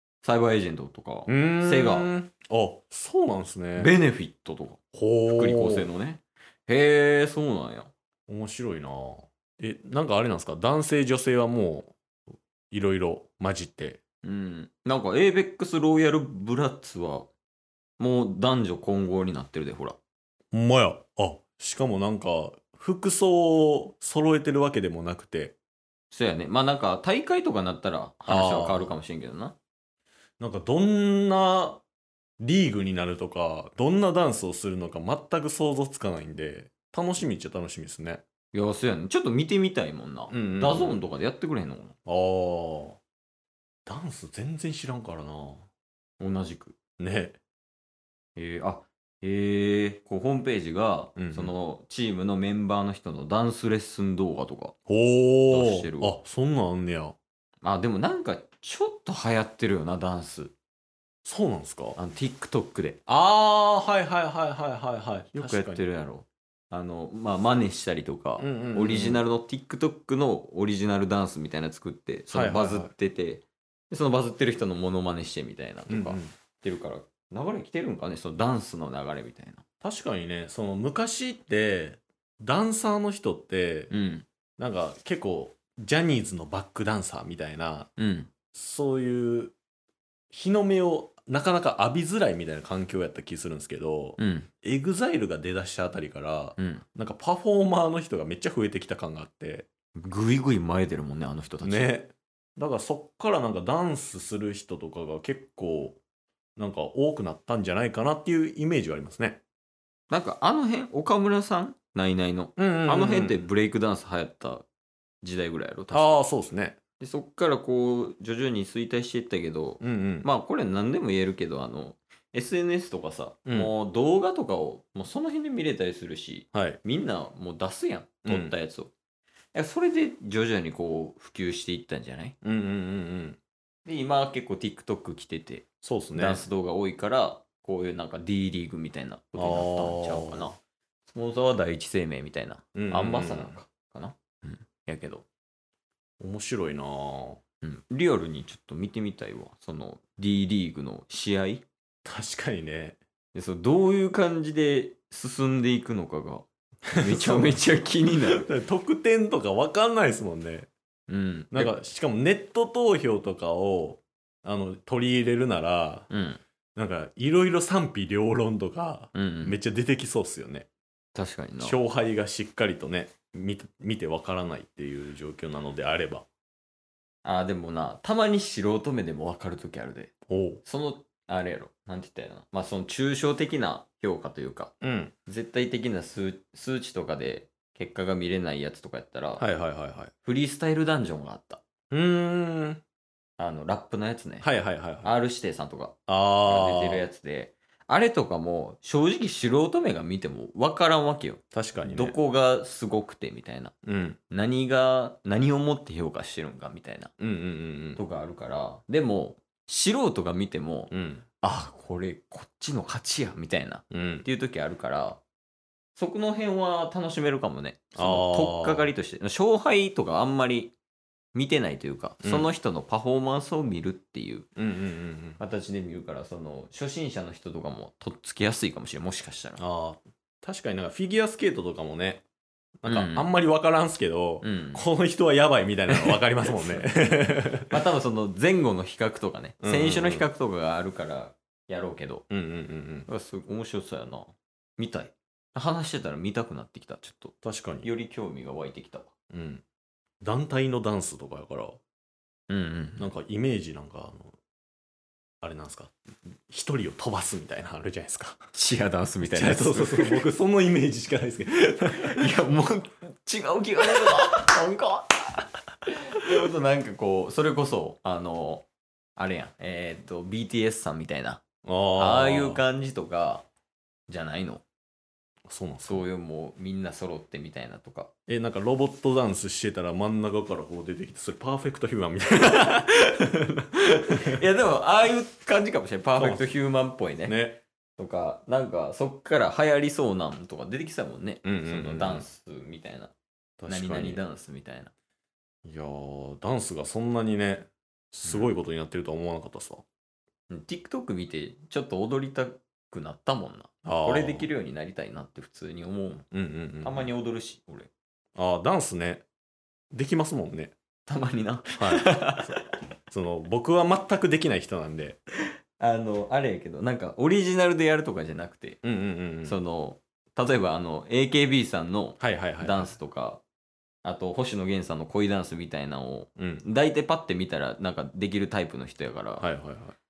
サイバーエージェントとか、セセガあそうなんですねベネフィットとか、ほう福利厚生のね。へえ、そうなんや。面白いなえなんかあれなんですか男性女性はもういろいろ混じってうん。なんか、エイベックスロイヤルブラッツは、もう男女混合になってるで、ほら。ほんまやあしかもなんか服装を揃えてるわけでもなくてそうやね。まあなんか、大会とかになったら話は変わるかもしれんけどな。なんかどんなリーグになるとかどんなダンスをするのか全く想像つかないんで楽しみっちゃ楽しみですねいや、そうやね。ちょっと見てみたいもんな。んダゾーンとかでやってくれへんのかあーダンス全然知らんからなな同じく。ねえー、あえー、こうホームページが、うんそのチームのメンバーの人のダンスレッスン動画とかほ出してるわあそんなんあんねやあでもなんかちょっと流行ってるよなダンスそうなんですかあの TikTok であーはいはいはいはいはいはいよくやってるやろあのまあ真似したりとか、うんうんうんオリジナルの TikTok のオリジナルダンスみたいなの作ってそはのいはいはバいズってて、でそのバズってる人のモノマネしてみたいなとかうやんっうんてるから、流れ来てるんかねそのダンスの流れみたいな確かにねその昔ってダンサーの人ってうんなんか結構ジャニーズのバックダンサーみたいなうんそういう日の目をなかなか浴びづらいみたいな環境やった気するんですけど、うんエグザイルが出だしたあたりからうんなんかパフォーマーの人がめっちゃ増えてきた感があってぐいぐい前出るもんねあの人たちねだからそっからなんかダンスする人とかが結構なんか多くなったんじゃないかなっていうイメージはありますね。なんかあの辺岡村さんないないの、ああの辺でブレイクダンス流行った時代ぐらいやろ確かああそうですね。でそっからこう徐々に衰退していったけど、うんうん、まあこれ何でも言えるけどあの SNS とかさ、うんもう動画とかをもうその辺で見れたりするしはい。みんなもう出すやんうん撮ったやつを、いやそれで徐々にこう普及していったんじゃないうんうんうんうん。で今結構 TikTok 来てて、そうですね。ダンス動画多いからこういうなんか D リーグみたいなことになったんちゃうかあなスポンサーは第一生命みたいなうんうんうんアンバサダーかかな、うん、やけど、面白いなぁうん、リアルにちょっと見てみたいわその D リーグの試合確かにね。でそのどういう感じで進んでいくのか がめちゃめちゃ気になる、得点とかわかんないですもんね。うん、なんかしかもネット投票とかをあの取り入れるならでうんなんかいろいろ賛否両論とかうんうめっん、ちゃ出てきそうっすよね。確かにな勝敗がしっかりとね見見てわからないっていう状況なのであれば。あーでもなたまに素人目でも分かる時あるでおう。そのあれやろなんて言ったらいいのかなまあその抽象的な評価というかうん。絶対的な数数値とかで結果が見れないやつとかやったら、はいはいはいはい。フリースタイルダンジョンがあったうーん。あのラップのやつね、はいはいはいはい。 R 指定さんとかあがー出てるやつであれとかも正直素人目が見ても分からんわけよ、確かにね。どこがすごくてみたいなうん。何が何をもって評価してるんかみたいなうんうんうんとかあるからでも素人が見ても、うん。うん。あこれこっちの勝ちやみたいなうんっ。ていう時あるからそこの辺は楽しめるかもねそあのー取っかかりとして勝敗とかあんまり見てないというか、うんその人のパフォーマンスを見るっていううんうんうんうん。形で見るからその初心者の人とかもとっつきやすいかもしれんもしかしたらああ確かになんかフィギュアスケートとかもねなうんんかあんまり分からんすけど、うんこの人はやばいみたいなの分かりますもんねまあ多分その前後の比較とかねうんうんうん選手の比較とかがあるからやろうけど うんうんうんうんあすごい面白そうやな見たい話してたら見たくなってきたちょっと確かに、より興味が湧いてきたわうん、団体のダンスとかやからうんなんかイメージなんかあのあれなんですか一人を飛ばすみたいなのあるじゃないですかチアダンスみ そうそうそう 僕そのイメージしかない ですけどいやもう違う気がするななんかでもなんかこうそれこそあのあれやんえっ、と BTS さんみたいなああいう感じとかじゃないのそうなんですかそういうもうみんな揃ってみたいなとかえなんかロボットダンスしてたら真ん中からこう出てきてそれパーフェクトヒューマンみたいないやでもああいう感じかもしれないパーフェクトヒューマンっぽいねね とかなんかそっから流行りそうなんとか出てきてたもんね、うんうんうんうんそのダンスみたいな何々ダンスみたいないやーダンスがそんなにねすごいことになってるとは思わなかったさ、うん TikTok 見てちょっと踊りたくなったもんなあーこれできるようになりたいなって普通に思うもんうんうん、うん、たまに踊るし俺あーダンスねできますもんね。たまにな はい。その僕は全くできない人なんで。あのあれやけどなんかオリジナルでやるとかじゃなくて、うんうんうんうん。その例えばあの AKB さんのはいはいはい。ダンスとか、あと星野源さんの恋ダンスみたいなのをうん。大体パッて見たらなんかできるタイプの人やから、はいはいは。